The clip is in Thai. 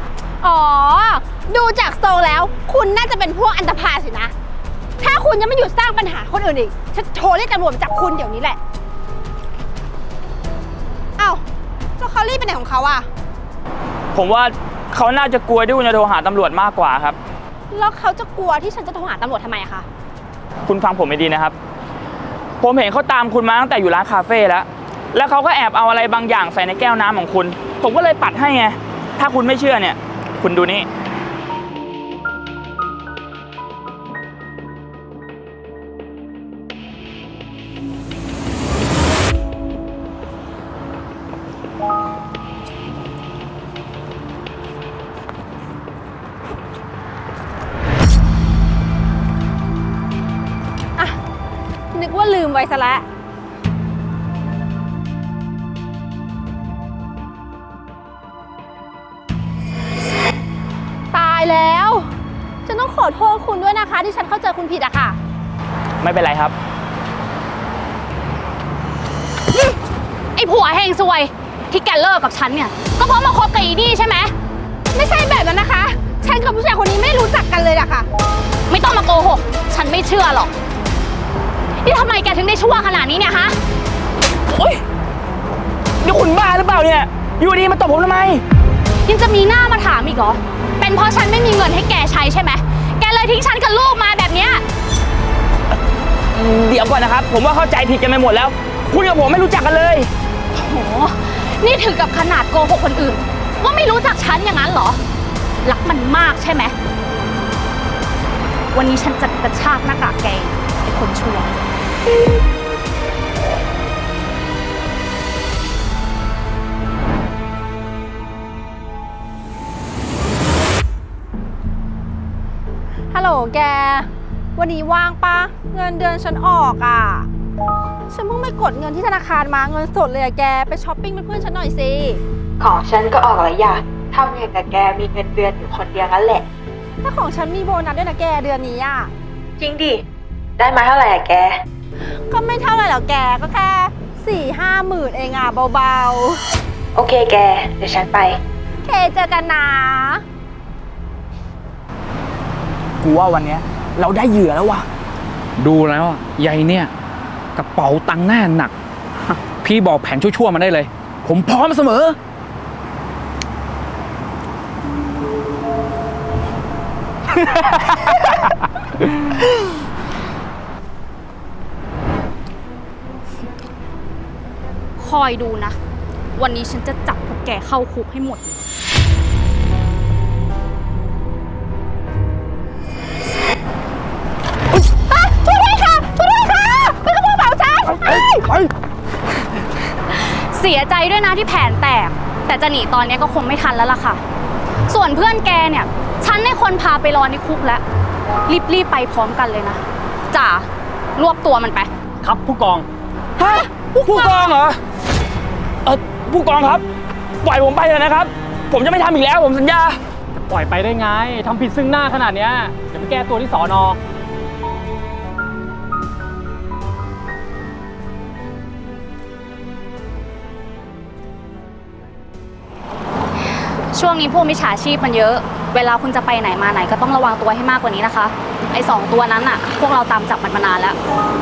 อ๋อ ดูจากทรงแล้ว คุณน่าจะเป็นพวกอันตพาลสินะ ถ้าคุณยังไม่หยุดสร้างปัญหาคนอื่นอีกฉันโทรเรียกตำรวจมาจับคุณเดี๋ยวนี้แหละ เอ้าแล้วเขารีบไปไหนของเขาอะผมว่าเขาน่าจะกลัวที่คุณจะโทรหาตำรวจมากกว่าครับ แล้วเขาจะกลัวที่ฉันจะโทรหาตำรวจทำไมอะคะ คุณฟังผมให้ดีนะครับ ผมเห็นเขาตามคุณมาตั้งแต่อยู่ร้านคาเฟ่แล้ว แล้วเขาก็แอบเอาอะไรบางอย่างใส่ในแก้วน้ำของคุณ ผมก็เลยปัดให้ไง ถ้าคุณไม่เชื่อเนี่ย คุณดูนี่ ไว้ซะแล้วตายแล้วฉันต้องขอโทษคุณด้วยนะคะ ที่ฉันเข้าใจคุณผิดอะค่ะ ไม่เป็นไรครับ ไอ้ผัวแห่งซวย ที่แกเลิกกับฉันเนี่ย ก็เพราะมาคบกับอีนี่ใช่ไหม ไม่ใช่แบบนั้นนะคะ ฉันกับผู้ชายคนนี้ไม่รู้จักกันเลยอะค่ะ ไม่ต้องมาโกหก ฉันไม่เชื่อหรอก นี่ทำไมแกถึงได้ชั่วขนาดนี้เนี่ยฮะ โอ๊ยนี่คุณบ้าหรือเปล่าเนี่ย อยู่ดีมาตบผมทำไม ยังจะมีหน้ามาถามอีกเหรอ เป็นเพราะฉันไม่มีเงินให้แกใช้ใช่ไหม แกเลยทิ้งฉันกับลูกมาแบบเนี้ย เดี๋ยวก่อนนะครับ ผมว่าเข้าใจผิดกันไปหมดแล้ว คุณกับผมไม่รู้จักกันเลย โห นี่ถึงกับขนาดโกหกคนอื่น ว่าไม่รู้จักฉันอย่างนั้นเหรอ รักมันมากใช่ไหม วันนี้ฉันจะกระชากหน้ากากแกไอ้คนชั่ว ฮัลโหลแก วันนี้ว่างปะเงินเดือนฉันออกอะฉันเพิ่งไปกดเงินที่ธนาคารมาเงินสดเลยอะแก ไปช้อปปิ้งเป็นเพื่อนฉันหน่อยสิ ของฉันก็ออกหลายอย่างทำอย่างกับแกมีเงินเดือนอยู่คนเดียวนั่นแหละ ถ้าของฉันมีโบนัสด้วยนะแกเดือนนี้อะจริงดิ ได้มาเท่าไหร่อะแก ก็ไม่เท่าไหร่หรอกแกก็แค่สี่ห้าหมื่นเองอะเบาโอเคแก เดี๋ยวฉันไป ๆเคเจอกันนะ กูว่าวันเนี้ยเราได้เหยื่อแล้วว่ะดูแล้วอะยายเนี่ย กระเป๋าตังค์แน่หนัก พี่บอกแผนชั่วๆมาได้เลย ผมพร้อมเสมอ อยดูนะ วันนี้ฉันจะจับพวกแกเข้าคุกให้หมดเลยช่วยด้วยค่ะ ช่วยด้วยค่ะคุณขโมยกระเป๋าฉันไปเสียใจด้วยนะที่แผนแตก แต่จะหนีตอนนี้ก็คงไม่ทันแล้วล่ะค่ะ ส่วนเพื่อนแกเนี่ย ฉันให้คนพาไปรอในคุกแล้ว รีบๆไปพร้อมกันเลยนะจ่ารวบตัวมันไป ครับผู้กอง ฮะผู้กองเหรอ เออผู้กองครับ ปล่อยผมไปเลยนะครับ ผมจะไม่ทำอีกแล้ว ผมสัญญา ปล่อยไปได้ไงทำผิดซึ่งหน้าขนาดเนี้ยเดี๋ยวไปแก้ตัวที่สอนอช่วงนี้พวกมิจฉาชีพมันเยอะ เวลาคุณจะไปไหนมาไหนก็ต้องระวังตัวให้มากกว่านี้นะคะ ไอ้สองตัวนั้นอะพวกเราตามจับมันมานานแล้ว